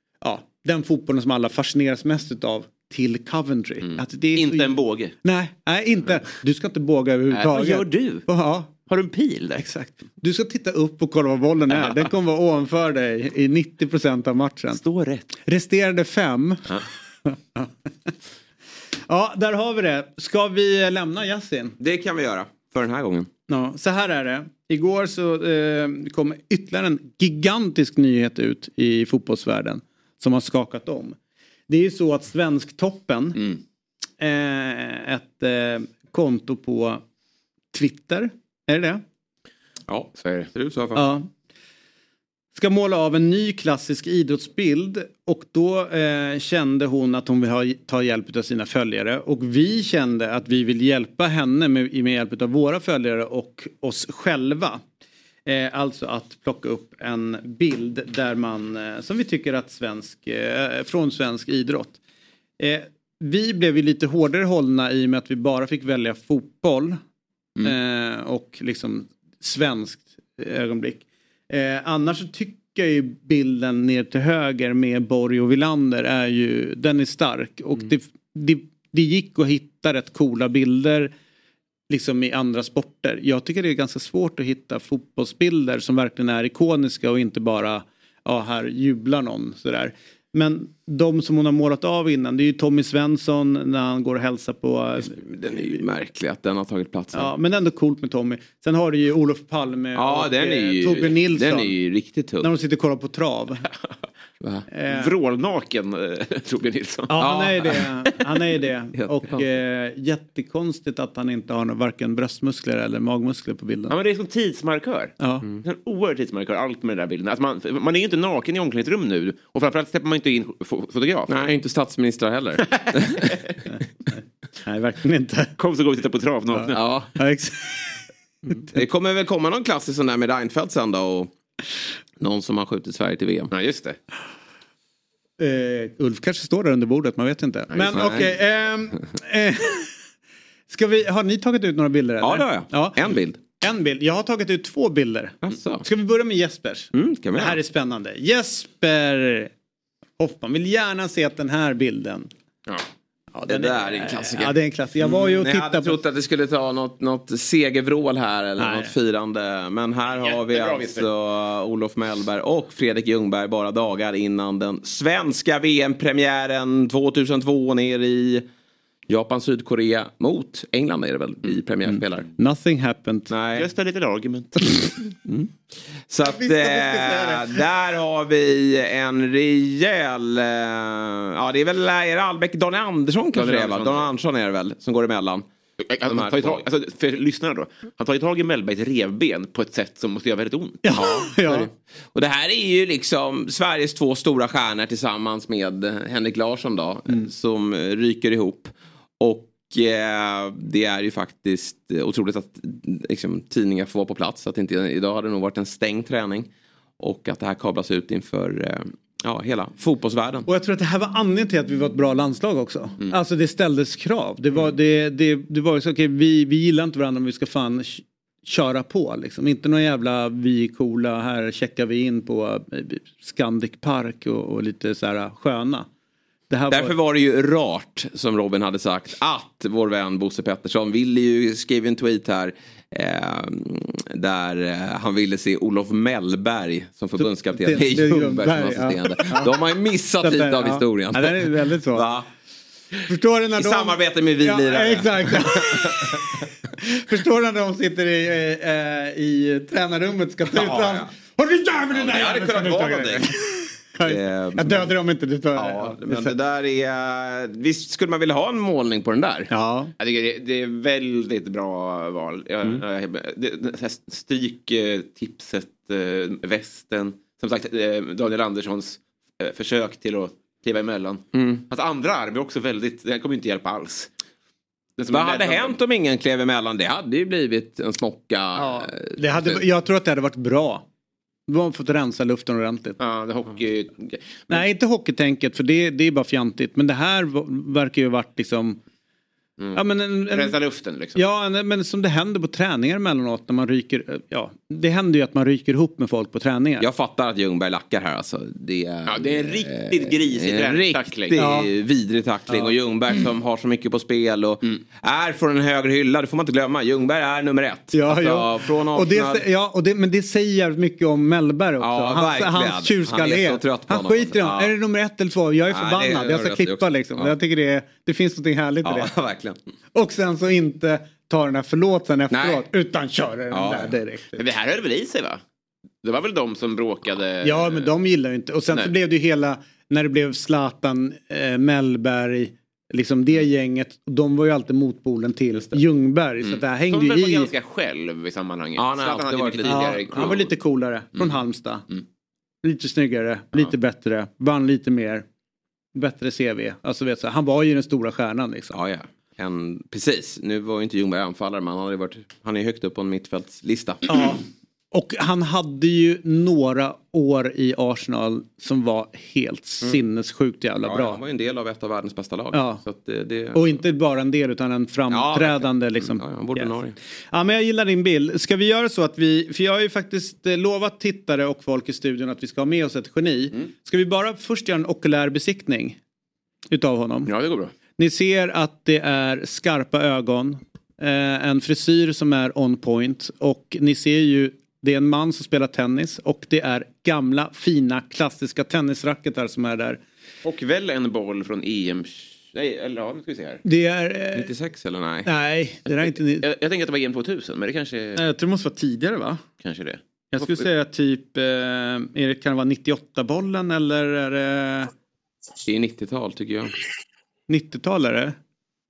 den fotbollen som alla fascineras mest utav. till Coventry. Att det är så- Mm. Inte en båge. Nej, nej inte. Du ska inte båga överhuvudtaget. Nej, vad gör du? Ja. Har du en pil där? Exakt. Du ska titta upp och kolla var bollen är. Den kommer vara ovanför dig i 90% av matchen. Stå rätt. Resterande fem. Ja, där har vi det. Ska vi lämna Yasin? Det kan vi göra för den här gången. Ja, så här är det. Igår så eh, kom ytterligare en gigantisk nyhet ut i fotbollsvärlden som har skakat om. Det är ju så att Svensktoppen, eh, ett eh, konto på Twitter, är det det? Ja, är det. Ser ut så i alla fall. Ja. Ska måla av en ny klassisk idrottsbild och då eh, kände hon att hon vill ha, ta hjälp av sina följare och vi kände att vi vill hjälpa henne med, med hjälp av våra följare och oss själva. Eh, alltså att plocka upp en bild där man, eh, som vi tycker att svensk, eh, från svensk idrott. Eh, vi blev ju lite hårdare hållna i och med att vi bara fick välja fotboll eh, och liksom svenskt ögonblick. Eh, annars så tycker jag ju bilden ner till höger med Borg och Villander är ju, den är stark och det, det, det gick att hitta rätt coola bilder liksom i andra sporter. Jag tycker det är ganska svårt att hitta fotbollsbilder som verkligen är ikoniska och inte bara, ja här jublar någon sådär. Men de som hon har målat av innan, det är ju Tommy Svensson när han går och hälsar på... Den är ju märklig att den har tagit plats. här. Ja, men ändå coolt med Tommy. Sen har du ju Olof Palme Ja, och den är eh, ju, Torbjörn Nilsson. den är ju riktigt tung. När de sitter och kollar på trav. Va? Eh, Vrålnaken, eh, Torbjörn Nilsson. Ja, han är ju det. Han är det. Och eh, jättekonstigt att han inte har någon- varken bröstmuskler eller magmuskler på bilden. Ja, men det är som tidsmarkör. Ja. Det är En oerhörd tidsmarkör, allt med den där bilden. Alltså man, man är ju inte naken i omklädningsrum nu. Och framförallt släpper man inte in fo- fotograf. Nej, inte statsministrar heller. Nej, verkligen inte. Kom så går vi och tittar på trav nakna. ja. Ja, ex- Det kommer väl komma någon klassisk sån där med Reinfeldt sen då. Och någon som har skjutit Sverige till VM. Ja, just det. Eh, Ulf kanske står där under bordet, man vet inte. Men Nej. okej. ehm, eh, ska vi, har ni tagit ut några bilder? Eller? Ja, det har jag. Ja. En bild. En bild. Jag har tagit ut två bilder. Alltså. Ska vi börja med Jespers? Mm, kan vi Det här är spännande. Jesper Hoffman vill gärna se att den här bilden. Ja. Ja, Det där är en klassiker. Ja, det är en klassiker. Jag var ju och Ni hade tittade på... trott att det skulle ta något, något segervrål här eller Nej. något firande. Men här har vi Jättebra, alltså Olof Mellberg och Fredrik Ljungberg bara dagar innan den svenska VM-premiären 2002 ner i Japan, Sydkorea mot England är det väl Mm. i premiärspelar. Nothing happened. Nej. Just a little argument. Så att eh, där har vi en rejäl, eh, ja det är väl är det Albeck, Donny Andersson kanske det är va? Andersson. Donny Andersson är det väl som går emellan. Han De här tar tag, alltså, för lyssnarna då. Han tar ju tag i Mellbergs revben på ett sätt som måste göra väldigt ont. Ja, ja. Och det här är ju liksom Sveriges två stora stjärnor tillsammans med Henrik Larsson då. Mm. Som eh, ryker ihop. Och eh, det är ju faktiskt otroligt att liksom, tidningar får vara på plats. Att inte, idag hade det nog varit en stängd träning. Och att det här kablas ut inför eh, ja, hela fotbollsvärlden. Och jag tror att det här var anledningen till att vi var ett bra landslag också. Mm. Alltså det ställdes krav. Det var, det, det, det var ju så, okej vi, vi gillar inte varandra men vi ska fan köra på liksom. Inte någon jävla vi är coola, här checkar vi in på eh, Scandic Park och, och lite så här sköna. Här Därför var det ju rart, som Robin hade sagt, att vår vän Bosse Pettersson ville ju skriva en tweet här. Eh, där eh, han ville se Olof Mellberg som förbundskapten Det- i är Ljungberg som Ljungberg, ja. assisterande. De har ju missat lite av ja. historien. Ja, den är väldigt så. Va? Förstår du när I de... samarbete med vi ja. Exakt. Förstår du när de sitter i, eh, i tränarrummet ska ta ut Ja, ja. Har du jäveln Ja, där det hade kunnat vara någonting. Dig? Jag dödade dem inte. Tar, Ja, men det där är... Visst skulle man vilja ha en målning på den där? Ja. Jag tycker det, det är väldigt bra val. Jag, jag, det, det, stryk tipset, eh, västen. Som sagt, eh, Daniel Anderssons eh, försök till att kliva emellan. Mm. Hans andra arm är också väldigt, det kommer inte hjälpa alls. Det Vad hade hänt om ingen klev emellan? Det hade ju blivit en smocka. Ja, det hade, jag tror att det hade varit bra. De har fått rensa luften ordentligt. Ja, det hockey. Nej, inte hockeytänket för det, det är bara fjantigt. Men det här verkar ju ha varit liksom... Ja, men en, en, Rensa luften liksom. Ja, men som det händer på träningar emellanåt när man ryker. Ja, det händer ju att man ryker ihop med folk på träningar. Jag fattar att Ljungberg lackar här alltså. Det är, Ja, det är en riktigt grisig en riktigt Ja. vidrig tackling. Och Ljungberg som har så mycket på spel och Mm. är från en högre hylla. Det får man inte glömma. Ljungberg är nummer ett. Ja, Alltså, ja. Från och det, ja och det, men det säger jävligt mycket om Mellberg också. Ja, hans, verkligen. hans Han är tjurskallighet. så trött på Han honom. skiter i om, Ja. är det nummer ett eller två? Jag är förbannad. jag ska klippa liksom. Ja. Jag tycker det, det finns något härligt i det. Ja, verkligen. Och sen så inte ta den här förlåten efteråt utan köra den Ja. där direkt. Men det här höll väl i sig va? Det var väl de som bråkade? Ja men de gillar ju inte. Och sen Nej. så blev det ju hela, när det blev Zlatan, eh, Mellberg, liksom det gänget. De var ju alltid motpolen till Ljungberg. Så att det här hängde Som väl ju var i. ganska själv i sammanhanget. Ja, han Zlatan hade varit lite Ja, crew. han var lite coolare. Från Mm. Halmstad. Lite snyggare, lite bättre, vann lite mer. Bättre CV. Alltså, vet så, han var ju den stora stjärnan liksom. Ja, ja. En, precis. Nu var ju inte Ljungberg anfallare men han, hade varit, han är högt upp på en mittfältslista. Ja. Och han hade ju några år i Arsenal som var helt sinnessjukt jävla Ja, bra. Han var ju en del av ett av världens bästa lag. Ja. Så att det, det... Och inte bara en del utan en framträdande liksom. Ja, han var ordinarie. Ja men jag gillar din bild. Ska vi göra så att vi, för jag har ju faktiskt eh, lovat tittare och folk i studion att vi ska ha med oss ett geni. Ska vi bara först göra en okulär besiktning utav honom? Ja det går bra. Ni ser att det är skarpa ögon, eh, en frisyr som är on point och ni ser ju det är en man som spelar tennis och det är gamla fina klassiska tennisracketar som är där. Och väl en boll från EM... Nej, eller ja, nu ska vi se här. Det är... Eh, 96 eller nej? nej, det är inte... Jag, jag tänker att det var EM 2000, men det kanske Nej, Jag tror det måste vara tidigare va? kanske det. Jag skulle säga typ, eh, är det, kan det vara 98-bollen eller är det Det är 90-tal tycker jag. 90-tal är det?